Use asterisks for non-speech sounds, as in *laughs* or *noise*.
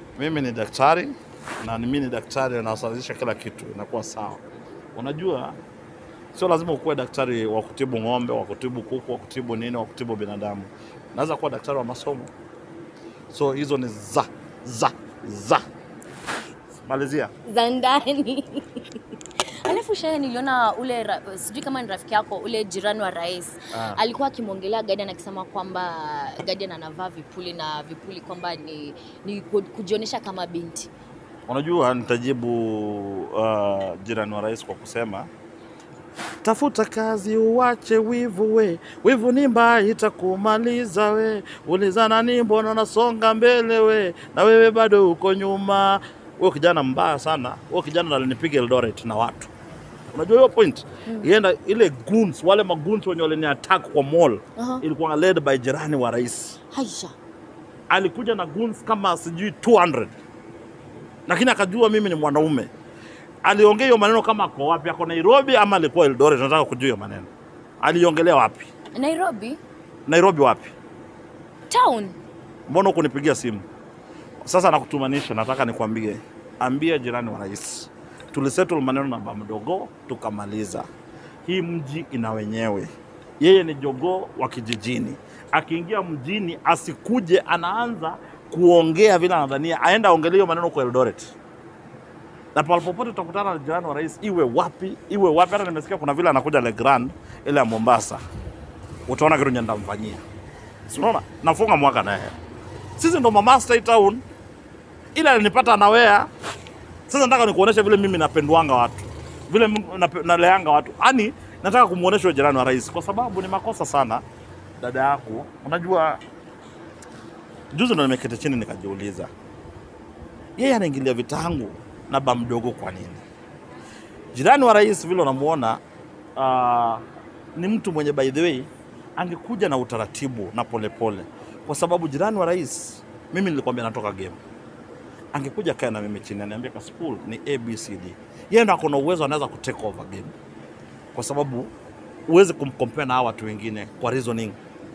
Mimi ni daktari na mimi ni daktari anasawazisha kila kitu inakuwa sawa. Unajua sio lazima ukuwe daktari wa kutibu ng'ombe, wa kutibu kuku, wa kutibu nini, wa kutibu binadamu. Naweza kuwa daktari wa masomo. So hizo ni za za za. Malizia. za ndani. *laughs* Alafu shehe, niliona ule sijui kama ni rafiki yako ule jirani wa rais Ah. alikuwa akimwongelea Guardian akisema kwamba Guardian anavaa vipuli na vipuli kwamba ni, ni ku- kujionyesha kama binti. Unajua, nitajibu uh, jirani wa rais kwa kusema tafuta kazi uwache wivu we, wivu ni mbaya itakumaliza we, Uliza nani, mbona nasonga mbele we, na wewe bado uko nyuma. Huyo kijana mbaya sana, huyo kijana alinipiga Eldoret na watu. Unajua hiyo point? Ienda ile goons, wale magoons wenye walini attack kwa mall Aha. ilikuwa led by jirani wa rais. Haisha. alikuja na goons kama sijui 200 lakini akajua mimi ni mwanaume. Aliongea hiyo maneno kama ako wapi? Ako Nairobi ama alikuwa Eldoret? Nataka kujua hiyo maneno aliongelea wapi? Nairobi Nairobi wapi? town. Mbona kunipigia simu sasa? Nakutumanisha, nataka nikwambie, ambia jirani wa rais, tulisettle maneno na baba mdogo tukamaliza. Hii mji ina wenyewe, yeye ni jogoo wa kijijini. Akiingia mjini asikuje anaanza kuongea vile anadhania, aenda aongelee maneno kwa Eldoret na palipopote utakutana na jirani wa rais, iwe wapi iwe wapi. Hata nimesikia kuna vile anakuja Le Grand ile ya Mombasa, utaona kitu ndamfanyia. Si unaona, nafunga mwaka naye. Sisi ndo mama state town, ile alinipata nawea. Sasa nataka nikuoneshe vile mimi napendwanga watu, vile naleanga watu, yani nataka kumuonesha jirani wa rais, kwa sababu ni makosa sana dada yako. Unajua, juzi ndo nimeketi chini nikajiuliza, yeye anaingilia vitangu na ba mdogo kwa nini? Jirani wa rais vile unamuona, uh, ni mtu mwenye by the way angekuja na utaratibu na polepole. Pole. Kwa sababu jirani wa rais, mimi nilikwambia natoka game, angekuja kae na mimi chini, aniambia school ni ABCD, yeye ndo akona uwezo, anaweza ku take over game, kwa sababu huwezi kumcompare na watu wengine kwa reasoning,